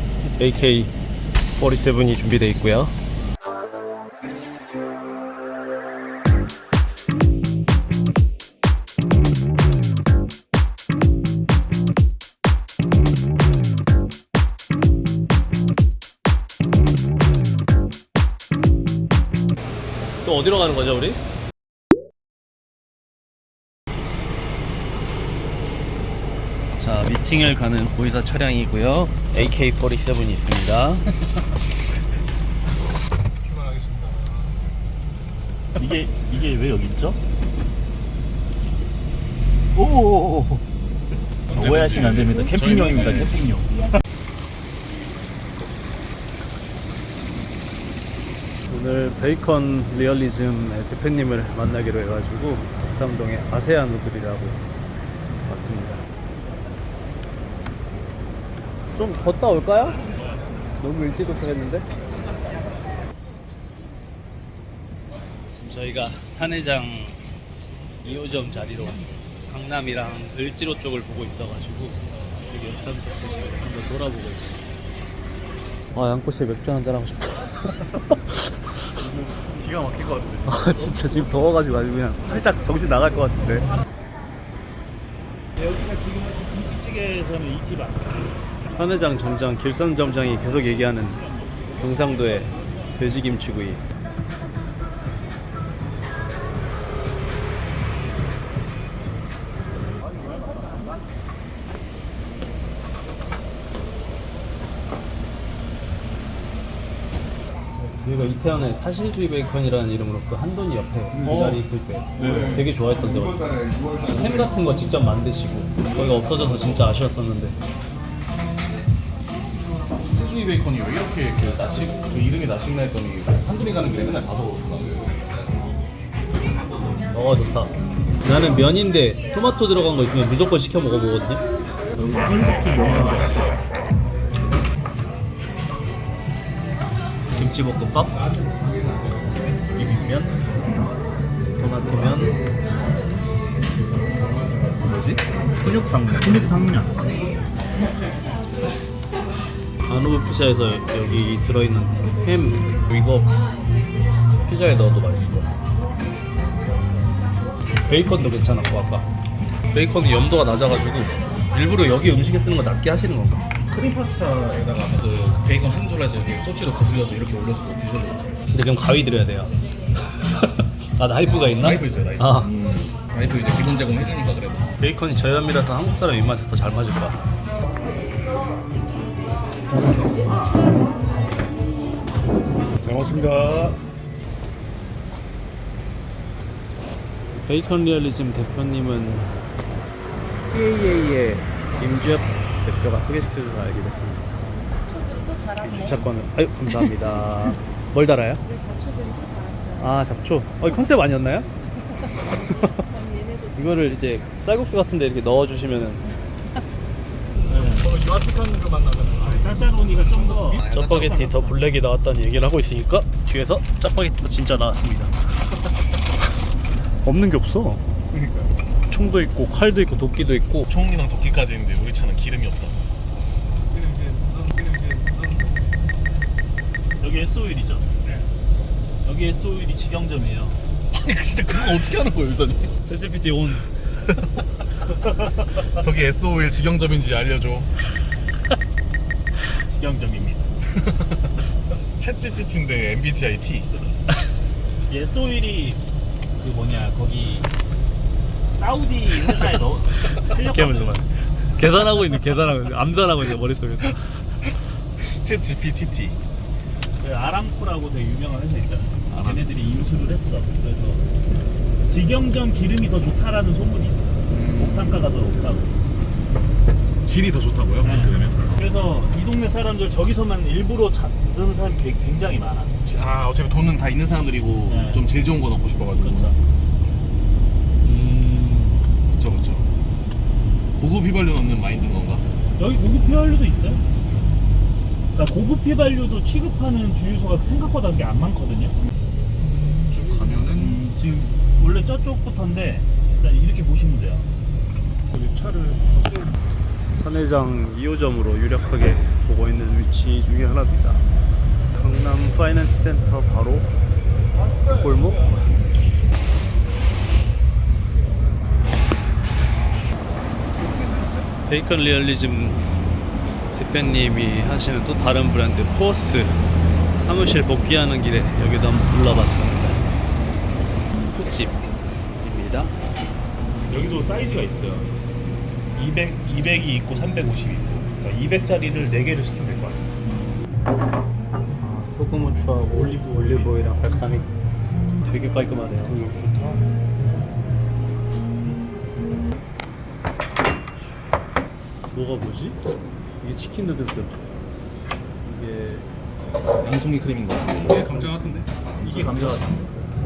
AK-47이 준비되어 있고요. 또 어디로 가는 거죠, 우리? 자, 미팅을 가는 고의사 차량이고요. AK-47이 있습니다. 이게 이게 왜 여기 있죠? 오 오해하시면 안 됩니다. 캠핑용입니다. 캠핑용. 오늘 베이컨 리얼리즘의 대표님을 만나기로 해가지고 박삼동의 아세안 우들이라고 왔습니다. 좀 걷다 올까요? 너무 일찍 도착했는데? 지금 저희가 산회장 2호점 자리로 강남이랑 을지로 쪽을 보고 있어가지고 여기 역삼적도 지금 한번 돌아보고 있습니다. 아 양꼬치에 맥주 한잔 하고 싶다. 기가 막힐 것 같은데. 아 진짜 지금 더워가지고 아주 그냥 살짝 정신 나갈 것 같은데 여기가 지금 김치찌개에서는 이집 안. 산회장 점장 길선 점장이 계속 얘기하는 경상도의 돼지김치구이. 여기가 이태원에 사실주의 베이컨이라는 이름으로 그 한돈이 옆에 이 자리 있을 때 되게 좋아했던 데거든요. 햄 같은 거 직접 만드시고 거기가 없어져서 진짜 아쉬웠었는데 수주이 베이컨이 왜 이렇게 그 나식 그 이름이 나식나 했더니 한둘이 가는 길에 맨날 봐서 그렇구나. 어 좋다. 나는 면인데 토마토 들어간 거 있으면 무조건 시켜 먹어보거든요. 김치볶음밥, 비빔면, 토마토면, 뭐지? 훈육탕면. 훈육탕면. 아누브 피자에서 여기 들어있는 햄 이거 피자에 넣어도 맛있을 것 같아. 베이컨도 괜찮았고 아까 베이컨이 염도가 낮아가지고 일부러 여기 음식에 쓰는 거 낮게 하시는 건가? 크림 파스타에다가 그 베이컨 한줄 해서 이렇게 토치로 거슬려서 이렇게 올려서도 드셔도 괜찮아요. 근데 그럼 가위 드려야 돼요. 아 나이프가 있나? 나이프 있어요, 나이프. 아 나이프 이제 기본 제공 해주니까 그래도. 베이컨이 저염이라서 한국 사람 입맛에 더 잘 맞을 것 같아. 잘 먹습니다. 베이컨 리얼리즘 대표님은 TAA의 임주엽 대표가 소개시켜줘서 알게 됐습니다. 잡초들이 또 자랐네. 주차권을 아유 감사합니다. 뭘 달아요? 우리 잡초들이 또 자랐어요. 아 잡초. 어 컨셉 아니었나요? 그럼 얘네도 이거를 이제 쌀국수 같은데 이렇게 넣어주시면은 저는 유아틱한을 만나면 짜짜로니가 좀 더. 짜파게티 더 블랙이 나왔다는 얘기를 하고 있으니까 뒤에서 짜파게티가 진짜 나왔습니다. 없는 게 없어. 총도 있고 칼도 있고 도끼도 있고 총이랑 도끼까지 있는데 우리 차는 기름이 없다. 여기 S 오일이죠. 여기 S 오일이 직영점이에요. 아니 그 진짜 그거 어떻게 하는 거예요, 유선이? ChatGPT 온 저기 S5일 직영점인지 알려줘. 직영점입니다. 챗GPT인데 MBTI T. 이 S 오일이 그 뭐냐 거기 사우디 회사에 넣어 개무서만 흘렸거든. 계산하고 있는 계산하고 암산하고 있는 머릿속에 챗GPT. 그 아람코라고 되게 유명한 회사 있잖아요. 걔네들이 인수를 했어. 그래서 직영점 기름이 더 좋다라는 소문이 있어. 옥탄가가 더 높다고. 질이 더 좋다고요? 네. 그렇게 되면? 그래서 이 동네 사람들 저기서만 일부러 찾는 사람이 개- 굉장히 많아. 아 어차피 돈은 다 있는 사람들이고 네. 좀 질 좋은 거 넣고 싶어가지고. 그렇죠. 음... 그렇죠, 그렇죠. 고급 휘발유 넣는 마인드인 건가? 여기 고급 휘발유도 있어요. 그러니까 고급 휘발유도 취급하는 주유소가 생각보다 그게 안 많거든요. 쭉 가면은 음, 지금 원래 저쪽부터인데 일단 이렇게 보시면 돼요. 여기 차를 세우 선회장 2호점으로 유력하게 보고 있는 위치 중에 하나입니다. 강남 파이낸스 센터 바로 골목. 베이컨 리얼리즘 대표님이 하시는 또 다른 브랜드 포스 사무실 복귀하는 길에 여기도 한번 둘러봤습니다. 스프집입니다. 여기도 사이즈가 있어요. 200, 200이 있고 350이 있고. 그러니까 200짜리를 4개를 시키면 될것 같아요. 아, 소금 후추하고 올리브 올리브 오일이랑 발사믹 되게 깔끔하네요. 좋다. 뭐가 뭐지? 이게 치킨 누들스. 이게 양송이 크림인 것 같은데. 이게 감자 같은데? 이게 감자 같은